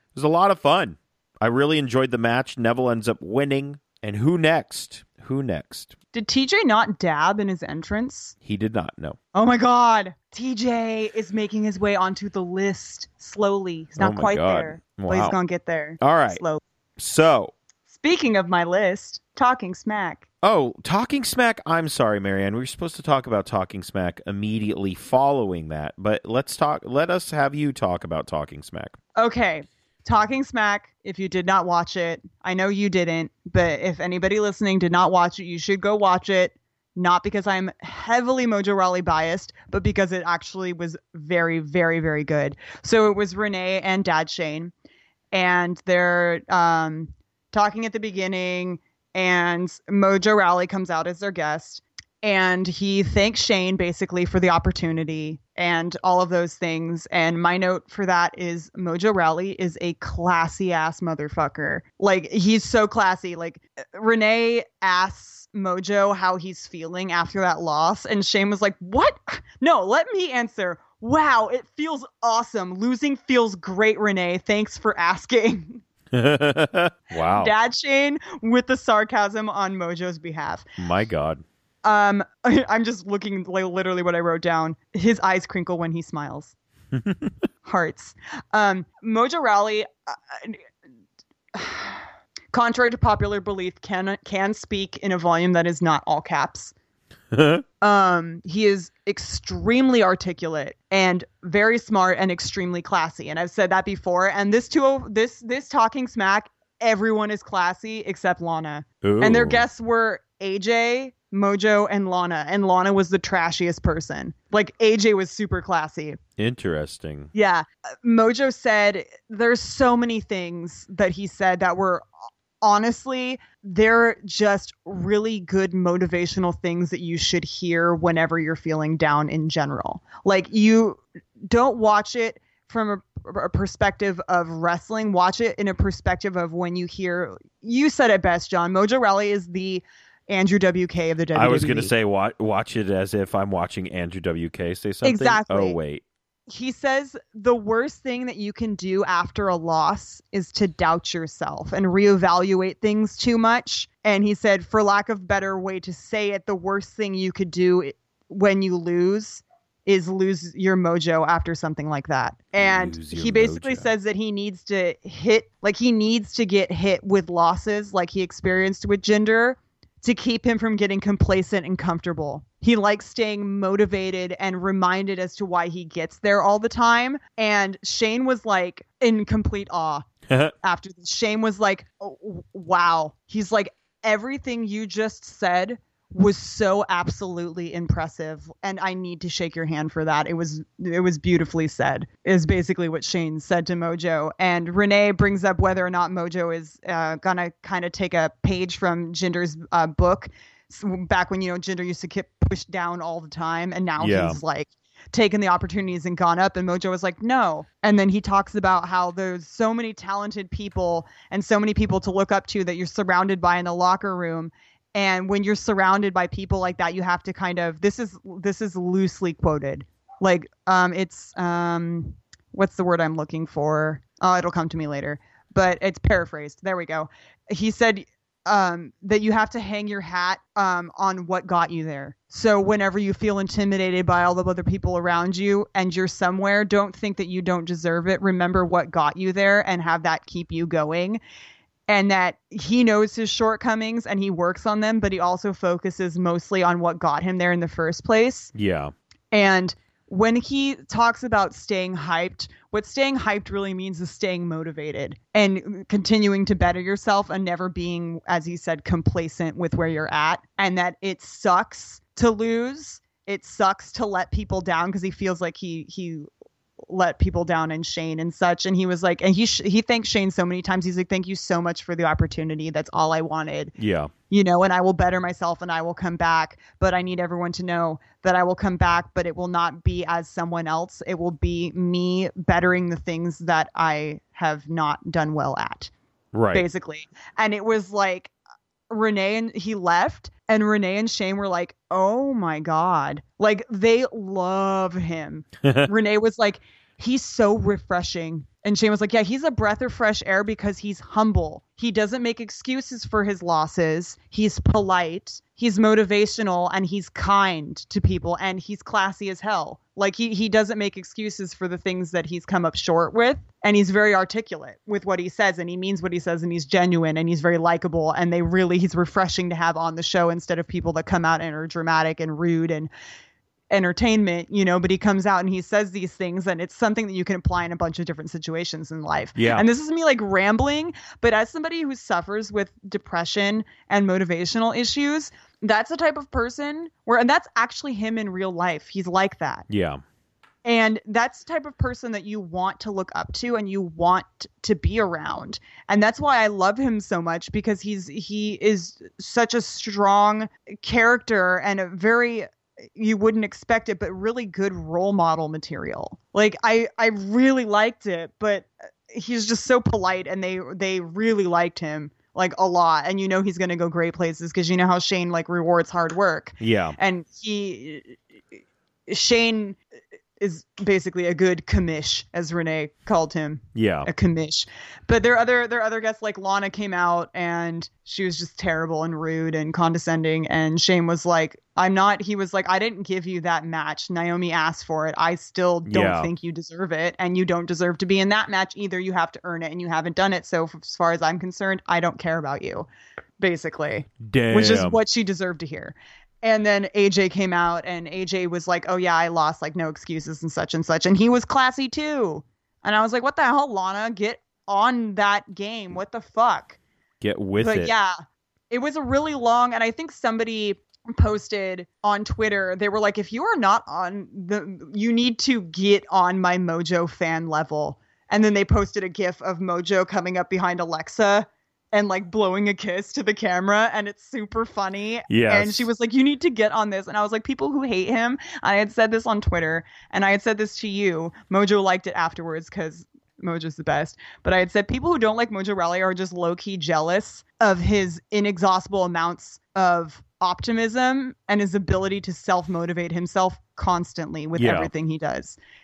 was a lot of fun. I really enjoyed the match. Neville ends up winning, and who next? Who next? did TJ not dab in his entrance? He did not know. Oh my God, TJ is making his way onto the list slowly. He's Oh not my quite God. there, but Wow. he's gonna get there. All right. slowly. So, Speaking of my list, talking smack. oh, talking smack. I'm sorry, Marianne. We were supposed to talk about talking smack immediately following that, but let's talk. Let us have you talk about talking smack. Okay, talking smack. If you did not watch it, I know you didn't, but if anybody listening did not watch it, you should go watch it. Not because I'm heavily Mojo Raleigh biased, but because it actually was very, very, very good. So it was Renee and Dad Shane, and they're um, talking at the beginning, and Mojo Raleigh comes out as their guest, and he thanks Shane basically for the opportunity and all of those things. And my note for that is Mojo Rowley is a classy ass motherfucker. Like he's so classy. Like Renee asks Mojo how he's feeling after that loss, and Shane was like, "What? No, let me answer." Wow, it feels awesome. Losing feels great, Renee. Thanks for asking. wow. Dad Shane with the sarcasm on Mojo's behalf. My God. Um, I'm just looking like literally what I wrote down. His eyes crinkle when he smiles. Hearts. Um, Mojo Rowley, uh, contrary to popular belief, can can speak in a volume that is not all caps. Um, he is extremely articulate and very smart and extremely classy. And I've said that before. And this two, this this talking smack, everyone is classy except Lana and their Ooh. guests were AJ, Mojo and Lana, and Lana was the trashiest person. Like AJ was super classy. Interesting. Yeah. Uh, Mojo said there's so many things that he said that were honestly, they're just really good motivational things that you should hear whenever you're feeling down in general. Like you don't watch it from a, a perspective of wrestling, watch it in a perspective of when you hear you said it best, John. Mojo Rally is the Andrew WK of the E. WWE. I was going to say watch, watch it as if I'm watching Andrew WK say something. Exactly. Oh wait. he says the worst thing that you can do after a loss is to doubt yourself and reevaluate things too much. And he said, for lack of better way to say it, the worst thing you could do i- when you lose is lose your mojo after something like that. And Lose your he basically mojo. says that he needs to hit, like he needs to get hit with losses like he experienced with gender to keep him from getting complacent and comfortable. He likes staying motivated and reminded as to why he gets there all the time. And Shane was like in complete awe after this. Shane was like, oh, w- wow. He's like, everything you just said was so absolutely impressive and I need to shake your hand for that. It was it was beautifully said. Is basically what Shane said to Mojo and Renee brings up whether or not Mojo is uh, going to kind of take a page from Jinder's uh, book S- back when you know Jinder used to get pushed down all the time and now Yeah. he's like taken the opportunities and gone up and mojo was like no and then he talks about how there's so many talented people and so many people to look up to that you're surrounded by in the locker room and when you're surrounded by people like that you have to kind of this is this is loosely quoted like um it's um what's the word i'm looking for oh it'll come to me later but it's paraphrased there we go he said um, that you have to hang your hat um, on what got you there. So whenever you feel intimidated by all the other people around you and you're somewhere, don't think that you don't deserve it. Remember what got you there and have that keep you going. And that he knows his shortcomings and he works on them, but he also focuses mostly on what got him there in the first place. Yeah. And when he talks about staying hyped, what staying hyped really means is staying motivated and continuing to better yourself and never being, as he said, complacent with where you're at. And that it sucks to lose. It sucks to let people down because he feels like he he let people down and Shane and such. And he was like, and he sh- he thanked Shane so many times. He's like, thank you so much for the opportunity. That's all I wanted Yeah. you know, and I will better myself and I will come back. But I need everyone to know that I will come back, but it will not be as someone else. It will be me bettering the things that I have not done well at, Right. basically. And it was like Renee and he left, and Renee and Shane were like, oh my God. Like they love him. Renee was like, he's so refreshing. And Shane was like, yeah, he's a breath of fresh air because he's humble. He doesn't make excuses for his losses. He's polite, he's motivational, and he's kind to people, and he's classy as hell. Like he he doesn't make excuses for the things that he's come up short with, and he's very articulate with what he says, and he means what he says, and he's genuine, and he's very likable, and they really he's refreshing to have on the show instead of people that come out and are dramatic and rude and entertainment, you know, but he comes out and he says these things and it's something that you can apply in a bunch of different situations in life. Yeah. And this is me like rambling, but as somebody who suffers with depression and motivational issues, that's the type of person where and that's actually him in real life. He's like that. yeah. And that's the type of person that you want to look up to and you want to be around. And that's why I love him so much because he's he is such a strong character and a very you wouldn't expect it but really good role model material. Like I I really liked it, but he's just so polite and they they really liked him like a lot and you know he's going to go great places because you know how Shane like rewards hard work Yeah. and he Shane is basically a good commish, as Renee called him, Yeah. a commish. But their other their other guests like Lana came out and she was just terrible and rude and condescending. And Shane was like, "I'm not." He was like, "I didn't give you that match. Naomi asked for it. I still don't Yeah. think you deserve it, and you don't deserve to be in that match either. You have to earn it, and you haven't done it. So, f- as far as I'm concerned, I don't care about you." Basically Damn. which is what she deserved to hear. And then AJ came out and AJ was like, "Oh yeah, I lost, like no excuses and such and such." And he was classy too. And I was like, "What the hell, Lana? Get on that game. What the fuck?" Get with but it. yeah, it was a really long and I think somebody posted on Twitter. They were like, if you are not on the, you need to get on my Mojo fan level. And then they posted a GIF of Mojo coming up behind Alexa and like blowing a kiss to the camera and it's super funny Yes. and she was like you need to get on this and i was like people who hate him i had said this on twitter and i had said this to you mojo liked it afterwards because mojo's the best but i had said people who don't like mojo rally are just low-key jealous of his inexhaustible amounts of optimism and his ability to self-motivate himself constantly with Yeah. everything he does